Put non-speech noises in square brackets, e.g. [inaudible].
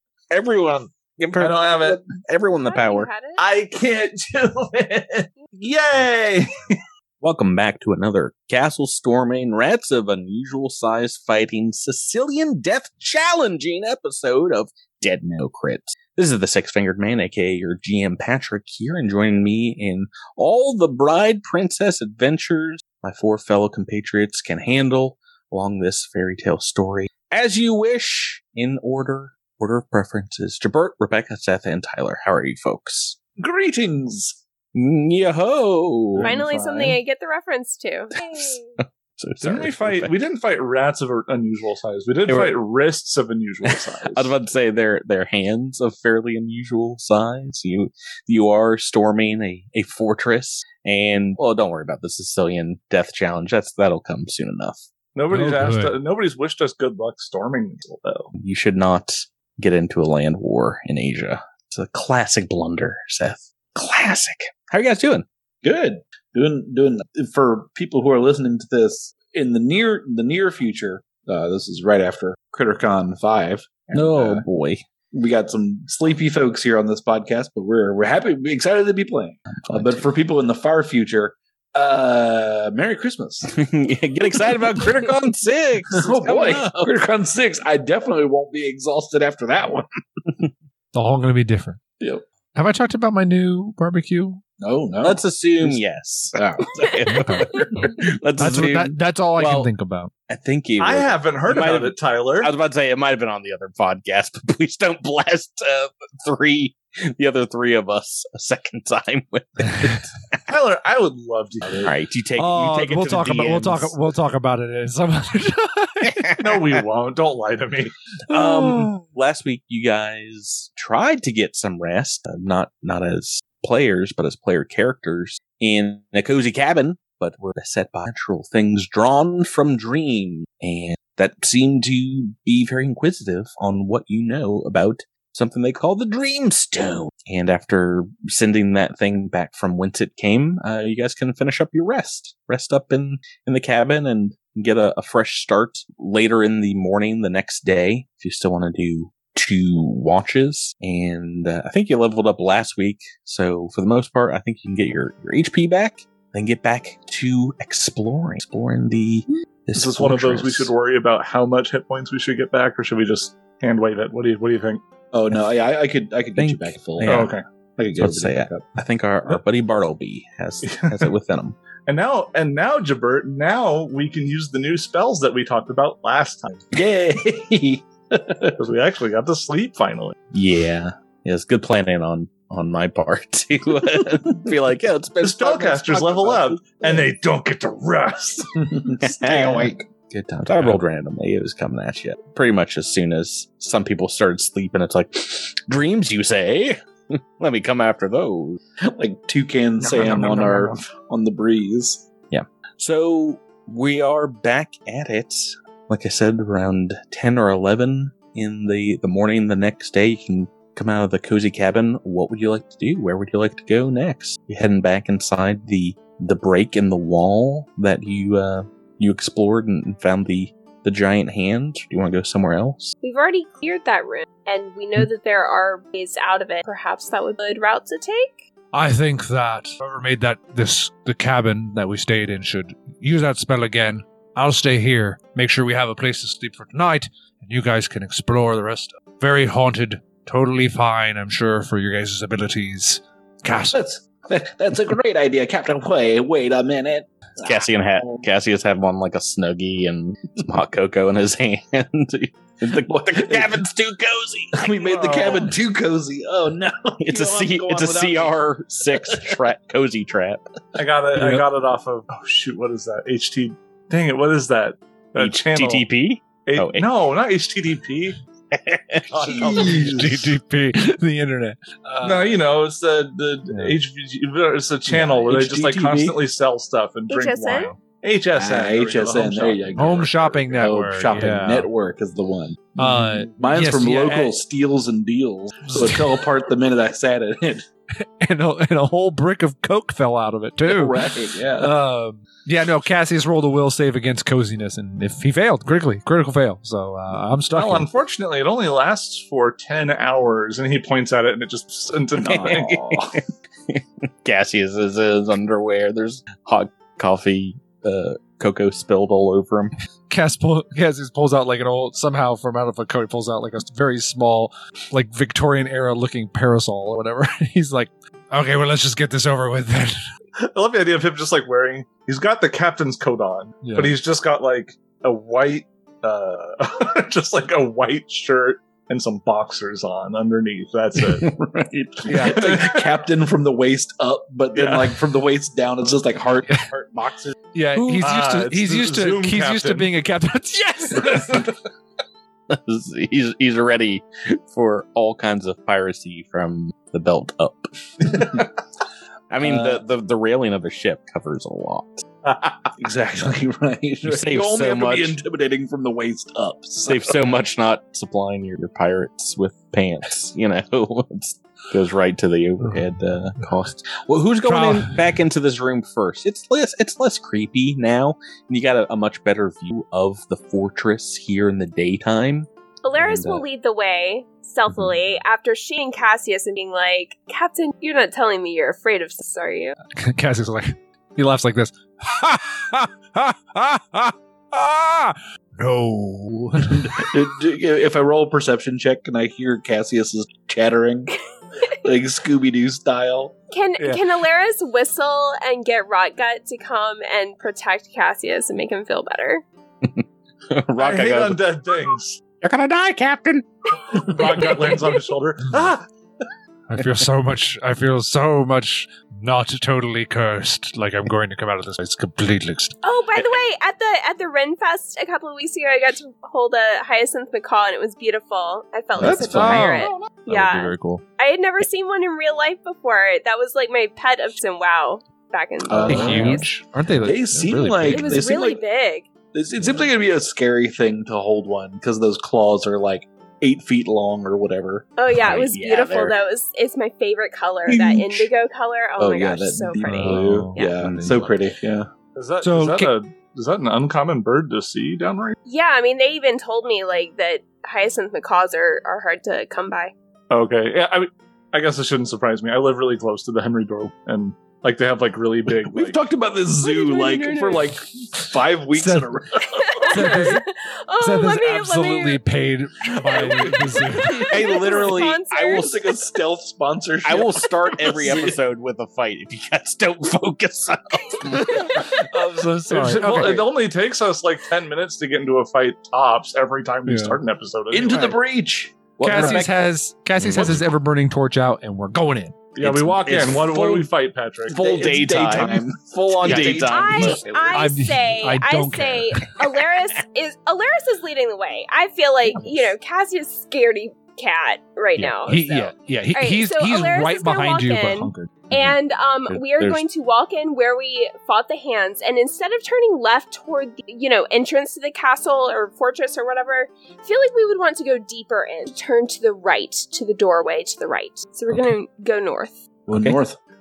Everyone. Give I don't have it. Everyone the power. I can't do it. Yay! [laughs] Welcome back to another Castle Storming Rats of Unusual Size Fighting Sicilian Death Challenging episode of Dead No Crits. This is the Six Fingered Man, aka your GM Patrick, here and joining me in all the bride princess adventures my four fellow compatriots can handle along this fairy tale story. As you wish, in order, order of preferences. Jabert, Rebecca, Seth, and Tyler. How are you folks? Greetings. Mm, Yo! Finally, something I get the reference [laughs] to. So Didn't sorry. we fight? We didn't fight rats of unusual size. We did They were- fight wrists of [laughs] unusual size. I was about to say their their hands of fairly unusual size. You you are storming a, a fortress, and well, don't worry about the Sicilian death challenge. That's that'll come soon enough. nobody's Oh, asked. good. uh, nobody's wished us good luck storming this, though. You should not get into a land war in Asia. It's a classic blunder, Seth. Classic. How are you guys doing? good doing doing for people who are listening to this in the near the near future uh, this is right after crittercon 5 and, uh, Oh, boy. we got some sleepy folks here on this podcast but we're we're happy we're excited to be playing Uh, but for people in the far future uh merry christmas [laughs] get excited about [laughs] Criticon Six. It's oh boy coming up. crittercon 6 i definitely won't be exhausted after that [laughs] one. It's all going to be different. Yep. Have I talked about my new barbecue? no no Let's assume yes. [laughs] Oh. Okay. Let's That's what, assume. that, that's all I Well- can think [laughs] about. I think you. I were- haven't heard Might about have- it, Tyler. I was about to say it might have been on the other podcast, [laughs] but please don't blast uh, three, the other three of us a second time with [laughs] it. Tyler, I would love to. All Hear it. right, you take. oh, you take it we'll to the talk about we'll DMs. talk we'll talk about it in some other [laughs] time. No, we won't. Don't lie to me. [gasps] um, last week you guys tried to get some rest, uh, not not as players, but as player characters in a cozy cabin, but were beset by natural things drawn from dream, and that seemed to be very inquisitive on what you know about something they call the Dream Stone. And after sending that thing back from whence it came, uh, you guys can finish up your rest, rest up in in the cabin, and get a, a fresh start later in the morning the next day. If you still want to do two watches, and uh, I think you leveled up last week, so for the most part, I think you can get your your HP back. Then get back to exploring, exploring the. Is this one of those we fortress. should worry about how much hit points we should get back, or should we just hand wave it? What do you What do you think? oh no yeah, I, I could i could get you Think- back full Yeah. Oh, okay. i So could get let's everything say back up. I think our, our buddy Bartleby [laughs] has has it within him. And now, and now, Jabert, now we can use the new spells that we talked about last time yay [laughs] because we actually got to sleep finally. Yeah. Yeah, it's good planning on on my part to uh, be like, yeah, it's The been spellcasters level up, and they don't get to rest. [laughs] stay awake Good times. I rolled randomly. It was coming at you pretty much as soon as some people started sleeping. It's like, dreams, you say? [laughs] Let me come after those. like toucan Sam on our on the breeze. So we are back at it. Like I said, around ten or eleven in the the morning the next day, you can come out of the cozy cabin. What would you like to do? Where would you like to go next? You're heading back inside the the break in the wall that you uh, you explored and found the the giant hand. Do you want to go somewhere else? We've already cleared that room, and we Hmm. know that there are ways out of it. Perhaps that would be a good route to take. I think that whoever made that this the cabin that we stayed in should use that spell again. I'll stay here, make sure we have a place to sleep for tonight, and you guys can explore the rest. of Very haunted, totally fine, I'm sure, for your guys' abilities. [laughs] Castle. That's that, that's a great idea, Captain Quay. Wait a minute. Ah, Cassie and Oh. hat. Cassius had one like a snuggie and some hot cocoa in his [laughs] hand. the, the cabin's too [laughs] cozy. We made the cabin too cozy. Oh no! [laughs] It's a You'll have to C. go It's on a without me. CR six [laughs] trap, cozy trap. I got it. I Yeah. got it off of. Oh shoot! What is that? HT. Dang it! What is that? That channel. HTTP. H- oh, H- no, not HTTP. GDP, the internet. no, you know it's the the Yeah. HVG. It's a channel where they just like HGTV. constantly sell stuff and drink HSN? wine. Ah, HSN. there we go, the home HSN. There you shopping. go. Home shopping network. Home shopping yeah. network is the one. Uh, Mine's yes, from yeah, local and- steals and deals. So it [laughs] fell apart the minute I sat in it. and a, and a whole brick of coke fell out of it [laughs] too. Right. Yeah. Um, yeah, no. Cassius rolled a will save against coziness, and if he failed, critically, critical fail. So uh, I'm stuck. Well, here. unfortunately, it only lasts for 10 hours. And he points at it and it just into nothing. [laughs] Aw. [laughs] [laughs] Cassius is in his underwear. There's hot coffee, uh, cocoa spilled all over him. [laughs] Cass pull, Cassius pulls out like an old somehow from out of a coat. He pulls out like a very small, like Victorian era looking parasol or whatever. [laughs] He's like, okay, well, let's just get this over with then. [laughs] I love the idea of him just like wearing, he's got the captain's coat on, Yeah. but he's just got like a white, uh, [laughs] just like a white shirt and some boxers on underneath. That's [laughs] it. right. Yeah. It's [laughs] like captain from the waist up, but then Yeah. like from the waist down, it's just like heart heart boxers. Yeah, Who- he's Ah, used to it's he's the used to Zoom he's used to captain. being a captain. [laughs] yes. he's he's ready for all kinds of piracy from the belt up. [laughs] I mean, Uh, the, the the railing of a ship covers a lot. [laughs] Exactly right. You save only so have to much. be intimidating from the waist up. So Save so much not supplying your, your pirates with pants. You know, [laughs] it goes right to the overhead uh, cost. Well, who's going in, back into this room first? It's less it's less creepy now, and you got a, a much better view of the fortress here in the daytime. And, Alaris uh, Mm-hmm. will lead the way stealthily after she and Cassius and being like, Captain, you're not telling me you're afraid of this, [laughs] are you? [laughs] Cassius is like he laughs like this. [laughs] Ha ha ha ha ha. ha. No. [laughs] Do- do- if I roll a perception check, can I hear Cassius's chattering, like Scooby Doo style? Can Yeah. can Alaris whistle and get Rotgut to come and protect Cassius and make him feel better? I Rock, I hate goes, undead things. You're gonna die, Captain. Rockout lands on his shoulder. [laughs] Ah! I feel so much. I feel so much not totally cursed. Like I'm going to come out of this. It's completely. Oh, by the way, at the at the Ren Fest a couple of weeks ago, I got to hold a Hyacinth McCall, and it was beautiful. I felt like That's such fun. a pirate. That would be yeah, very cool. I had never seen one in real life before. That was like my pet of some wow back in the Uh, days. huge, aren't they? They seem like- It [laughs] they was seem really like- big. It's, it seems like it'd be a scary thing to hold one because those claws are like eight feet long or whatever. Oh yeah, it was Yeah, beautiful. they're- That was it's my favorite color, that Huge. indigo color. Oh, my gosh, that so deep pretty. blue. Yeah. Yeah, so pretty. Yeah. Is that, So is, that ca- a, is that an uncommon bird to see down there? Yeah, I mean, they even told me like that hyacinth macaws are, are hard to come by. Okay. Yeah, I mean, I guess it shouldn't surprise me. I live really close to the Henry Door, and like they have like really [laughs] big. We've like- talked about this zoo like for like five weeks Seth- in a row. [laughs] Seth is- oh, Seth let is me let absolutely me. paid by the zoo. [laughs] Hey, literally, I will Sponsored. stick a stealth sponsorship. I will [laughs] start every episode with a fight if you guys don't [laughs] focus on. I'm so It sorry. should- well, Okay. It only takes us like ten minutes to get into a fight tops every time we Yeah. start an episode. anyway. into the Right. breach. Cassius has Cassius has his ever burning torch out, and we're going in. yeah, we it's- walk it's in. What, what do full- we fight, Patrick? full It's daytime. full on Yeah. [laughs] daytime. [laughs] I, I I'm- say I I, don't say [laughs] Alaris is Alaris is leading the way. I feel like you know Cassius scaredy cat right now. he, so. yeah, yeah. He, All right, he's so he's Alaris right is gonna behind walk you, but in. hunkered. And um, Mm-hmm. There- we are there's- going to walk in where we fought the hands, and instead of turning left toward the you know entrance to the castle or fortress or whatever, I feel like we would want to go deeper in, turn to the right, to the doorway to the right. So we're going to go north. Well, Okay. north.